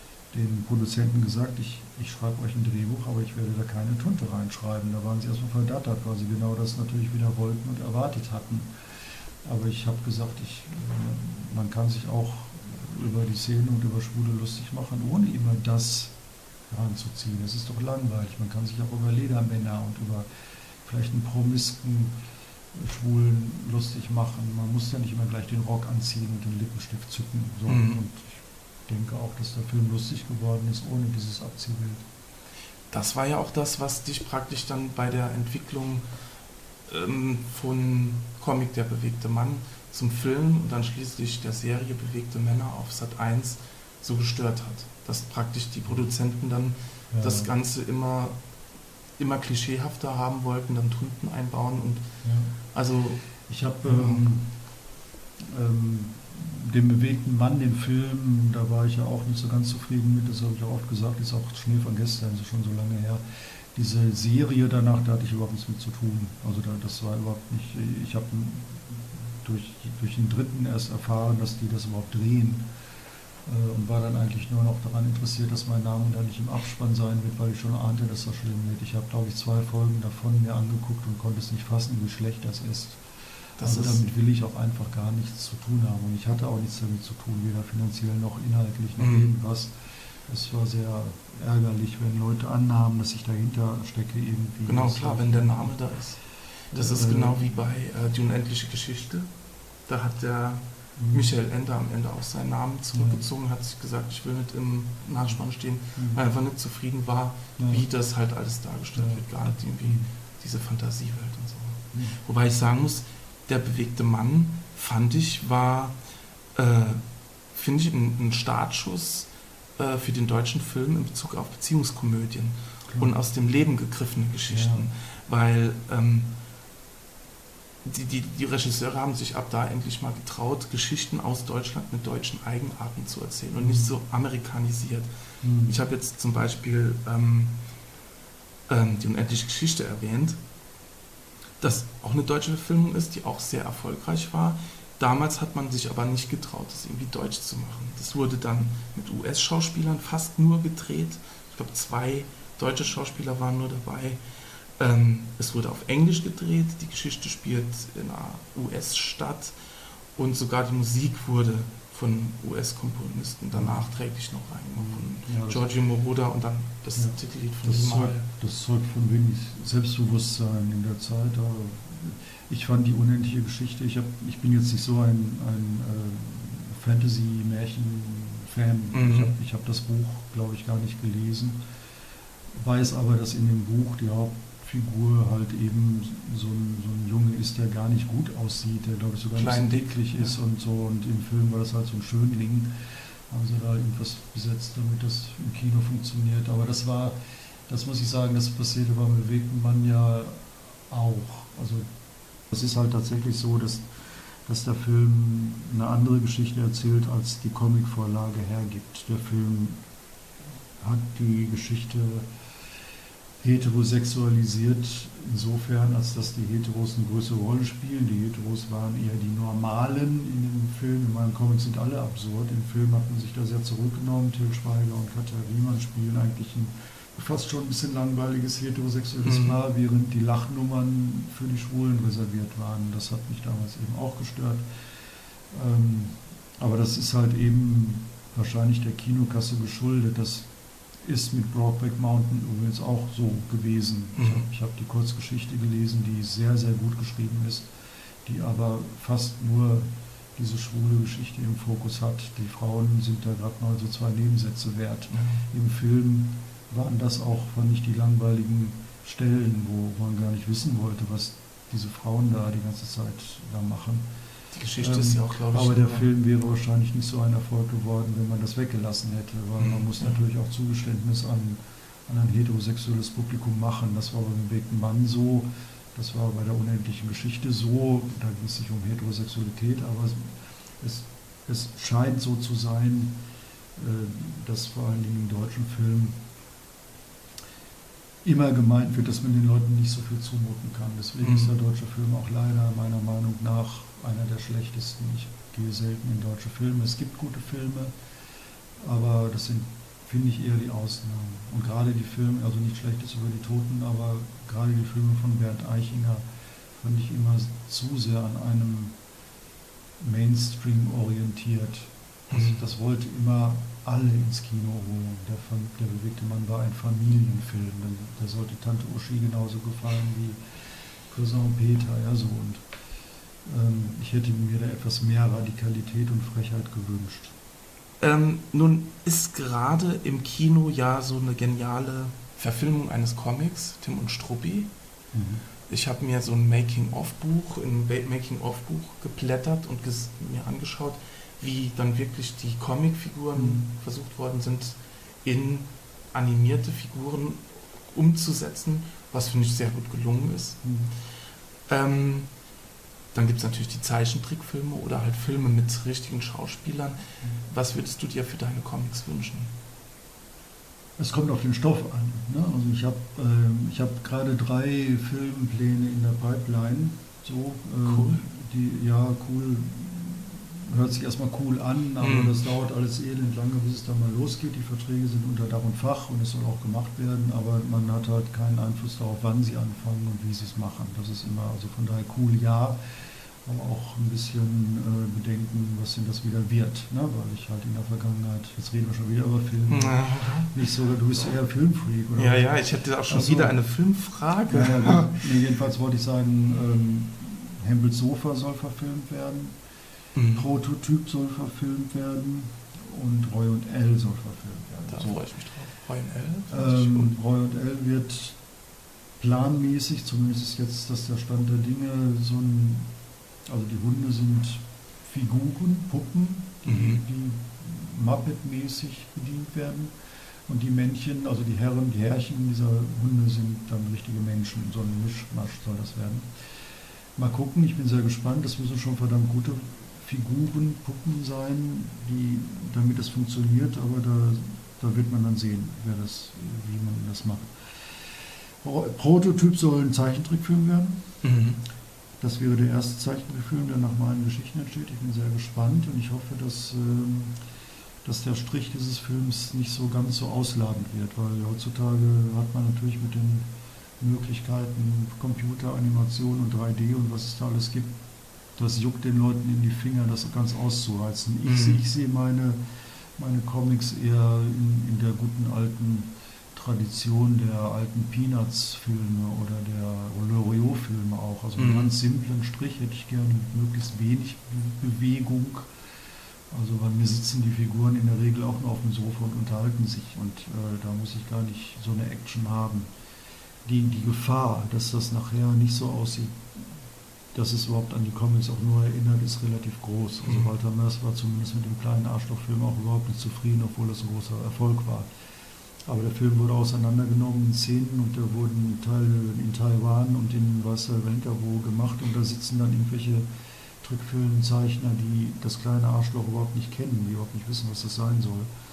den Produzenten gesagt, ich, ich schreibe euch ein Drehbuch, aber ich werde da keine Tunte reinschreiben. Da waren sie erstmal verdattert, weil sie genau das natürlich wieder wollten und erwartet hatten. Aber ich habe gesagt, ich, äh, man kann sich auch über die Szene und über Schwule lustig machen, ohne immer das heranzuziehen. Das ist doch langweilig. Man kann sich auch über Ledermänner und über vielleicht einen promisken Schwulen lustig machen. Man muss ja nicht immer gleich den Rock anziehen und den Lippenstift zücken. So. Mhm. Und ich denke auch, dass der Film lustig geworden ist, ohne dieses Abziehbild. Das war ja auch das, was dich praktisch dann bei der Entwicklung ähm, von Comic Der bewegte Mann zum Film und dann schließlich der Serie Bewegte Männer auf Sat 1 so gestört hat. Dass praktisch die Produzenten dann ja. das Ganze immer, immer klischeehafter haben wollten, dann Trümpen einbauen und ja. also. Ich habe ähm, ähm, den bewegten Mann, den Film, da war ich ja auch nicht so ganz zufrieden mit, das habe ich auch oft gesagt, ist auch Schnee von gestern, ist schon so lange her. Diese Serie danach, da hatte ich überhaupt nichts mit zu tun. Also da, das war überhaupt nicht, ich habe durch, durch den Dritten erst erfahren, dass die das überhaupt drehen und war dann eigentlich nur noch daran interessiert, dass mein Name da nicht im Abspann sein wird, weil ich schon ahnte, dass das schlimm wird. Ich habe, glaube ich, zwei Folgen davon mir angeguckt und konnte es nicht fassen, wie schlecht das ist. Das also damit will ich auch einfach gar nichts zu tun haben. Und ich hatte auch nichts damit zu tun, weder finanziell noch inhaltlich noch mhm. irgendwas. Es war sehr ärgerlich, wenn Leute annahmen, dass ich dahinter stecke irgendwie. Genau, klar, wenn der Name da ist. Das ist äh, genau wie bei äh, Die unendliche Geschichte. Da hat der. Michael Ender am Ende auch seinen Namen zurückgezogen, hat sich gesagt, ich will nicht im Nachspann stehen, mhm. weil er einfach nicht zufrieden war, wie das halt alles dargestellt wird, nicht irgendwie mhm. diese Fantasiewelt und so. Wobei ich sagen muss, der bewegte Mann, fand ich, war, äh, finde ich, ein, ein Startschuss äh, für den deutschen Film in Bezug auf Beziehungskomödien Klar. und aus dem Leben gegriffene Geschichten. Ja. Weil ähm, die, die, die Regisseure haben sich ab da endlich mal getraut, Geschichten aus Deutschland mit deutschen Eigenarten zu erzählen und nicht so amerikanisiert. Mhm. Ich habe jetzt zum Beispiel ähm, ähm, die unendliche Geschichte erwähnt, das auch eine deutsche Verfilmung ist, die auch sehr erfolgreich war. Damals hat man sich aber nicht getraut, das irgendwie deutsch zu machen. Das wurde dann mit US-Schauspielern fast nur gedreht. Ich glaube, zwei deutsche Schauspieler waren nur dabei. Ähm, es wurde auf Englisch gedreht, die Geschichte spielt in einer US-Stadt und sogar die Musik wurde von US-Komponisten dann nachträglich noch rein, von ja, Giorgio Moroder und dann das ja, Titellied von das Zeugt, das zeugt von wenig Selbstbewusstsein in der Zeit. ich fand die unendliche Geschichte, ich, hab, ich bin jetzt nicht so ein, ein äh, Fantasy-Märchen-Fan. Mhm. Ich habe hab das Buch, glaube ich, gar nicht gelesen, weiß aber, dass in dem Buch die Haupt Figur halt eben so ein, so ein Junge ist, der gar nicht gut aussieht, der glaube ich sogar Klein, dicklich ist ja. und so. Und im Film war das halt so ein Schönling. Haben sie da irgendwas besetzt, damit das im Kino funktioniert. Aber das war, das muss ich sagen, das passierte beim bewegten Mann ja auch. Also es ist halt tatsächlich so, dass, dass der Film eine andere Geschichte erzählt, als die Comicvorlage hergibt. Der Film hat die Geschichte heterosexualisiert insofern, als dass die Heteros eine größere Rolle spielen. Die Heteros waren eher die Normalen in dem Film. In meinen Comics sind alle absurd. Im Film hat man sich da sehr zurückgenommen. Til Schweiger und Katja Riemann spielen eigentlich ein fast schon ein bisschen langweiliges heterosexuelles mhm. Paar, während die Lachnummern für die Schwulen reserviert waren. Das hat mich damals eben auch gestört. Ähm, aber das ist halt eben wahrscheinlich der Kinokasse geschuldet, dass ist mit Broadback Mountain übrigens auch so gewesen. Mhm. Ich habe hab die Kurzgeschichte gelesen, die sehr, sehr gut geschrieben ist, die aber fast nur diese schwule Geschichte im Fokus hat. Die Frauen sind da gerade mal so zwei Nebensätze wert. Mhm. Im Film waren das auch, fand ich, die langweiligen Stellen, wo man gar nicht wissen wollte, was diese Frauen da die ganze Zeit da machen. Die Geschichte ähm, ist ja auch, glaube ich. Aber der Film wäre wahrscheinlich nicht so ein Erfolg geworden, wenn man das weggelassen hätte, weil mhm. man muss natürlich auch Zugeständnis an, an ein heterosexuelles Publikum machen. Das war beim bewegten Mann so, das war bei der unendlichen Geschichte so, da ging es nicht um Heterosexualität, aber es, es scheint so zu sein, äh, dass vor allen Dingen im deutschen Film immer gemeint wird, dass man den Leuten nicht so viel zumuten kann. Deswegen mhm. ist der deutsche Film auch leider meiner Meinung nach einer der schlechtesten. Ich gehe selten in deutsche Filme. Es gibt gute Filme, aber das sind, finde ich, eher die Ausnahmen. Und gerade die Filme, also nicht Schlechtes über die Toten, aber gerade die Filme von Bernd Eichinger fand ich immer zu sehr an einem Mainstream orientiert. Das, Mhm. das wollte immer alle ins Kino holen. Der, der bewegte Mann war ein Familienfilm. Der sollte Tante Uschi genauso gefallen wie Cousin Peter. Ja, so. Und ähm, ich hätte mir da etwas mehr Radikalität und Frechheit gewünscht. Ähm, nun ist gerade im Kino ja so eine geniale Verfilmung eines Comics, Tim und Struppi. Ich habe mir so ein Making-of-Buch, ein Making-of-Buch geblättert und mir angeschaut, wie dann wirklich die Comicfiguren Mhm. versucht worden sind, in animierte Figuren umzusetzen, was finde ich sehr gut gelungen ist. Mhm. Ähm, dann gibt es natürlich die Zeichentrickfilme oder halt Filme mit richtigen Schauspielern. Was würdest du dir für deine Comics wünschen? Es kommt auf den Stoff an. Ne? Also ich habe ich hab gerade drei Filmpläne in der Pipeline. So, ähm, Cool. Die, ja, cool. Hört sich erstmal cool an, aber Mhm. das dauert alles elend lange, bis es dann mal losgeht. Die Verträge sind unter Dach und Fach und es soll auch gemacht werden, aber man hat halt keinen Einfluss darauf, wann sie anfangen und wie sie es machen. Das ist immer, also von daher cool, ja, aber auch ein bisschen äh, bedenken, was denn das wieder wird. Ne? Weil ich halt in der Vergangenheit, jetzt reden wir schon wieder über Filme, nicht so, du bist eher Filmfreak, oder? Ja, ja, ich hätte auch schon so. wieder eine Filmfrage. Ja, ja, jedenfalls wollte ich sagen, ähm, Hempels Sofa soll verfilmt werden, Mhm. Prototyp soll verfilmt werden und Roy und L soll verfilmt werden. Da So. freue ich mich drauf. Royal L. finde ich Ähm. Roy und L wird planmäßig, zumindest ist jetzt das der Stand der Dinge, so ein, also die Hunde sind Figuren, Puppen, die, Mhm. die Muppet-mäßig bedient werden. Und die Männchen, also die Herren, die Herrchen dieser Hunde sind dann richtige Menschen. So ein Mischmasch soll das werden. Mal gucken, ich bin sehr gespannt. Das müssen schon verdammt gute Figuren, Puppen sein, die, damit es funktioniert, aber da, da wird man dann sehen, wer das, wie man das macht. Pro- Prototyp soll ein Zeichentrickfilm werden. Mhm. Das wäre der erste Zeichentrickfilm, der nach meinen Geschichten entsteht. Ich bin sehr gespannt und ich hoffe, dass, ähm, dass der Strich dieses Films nicht so ganz so ausladend wird, weil heutzutage hat man natürlich mit den Möglichkeiten Computer, Animation und 3D und was es da alles gibt, das juckt den Leuten in die Finger, das ganz auszureizen. Ich, Mhm. sehe- ich sehe meine, meine Comics eher in, in der guten alten Tradition der alten Peanuts-Filme oder der Loriot-Filme auch. Also einen Mhm. ganz simplen Strich hätte ich gerne mit möglichst wenig Be Bewegung. Also bei mir sitzen die Figuren in der Regel auch nur auf dem Sofa und unterhalten sich und äh, da muss ich gar nicht so eine Action haben. Die, die Gefahr, dass das nachher nicht so aussieht, dass es überhaupt an die Comics auch nur erinnert, ist relativ groß. Also Mhm. Walter Mörs war zumindest mit dem kleinen Arschlochfilm auch überhaupt nicht zufrieden, obwohl das ein großer Erfolg war. Aber der Film wurde auseinandergenommen in Szenen und der wurde in, Teil, in Taiwan und in weiß der Wenker wo gemacht und da sitzen dann irgendwelche Trickfilmzeichner, die das kleine Arschloch überhaupt nicht kennen, die überhaupt nicht wissen, was das sein soll.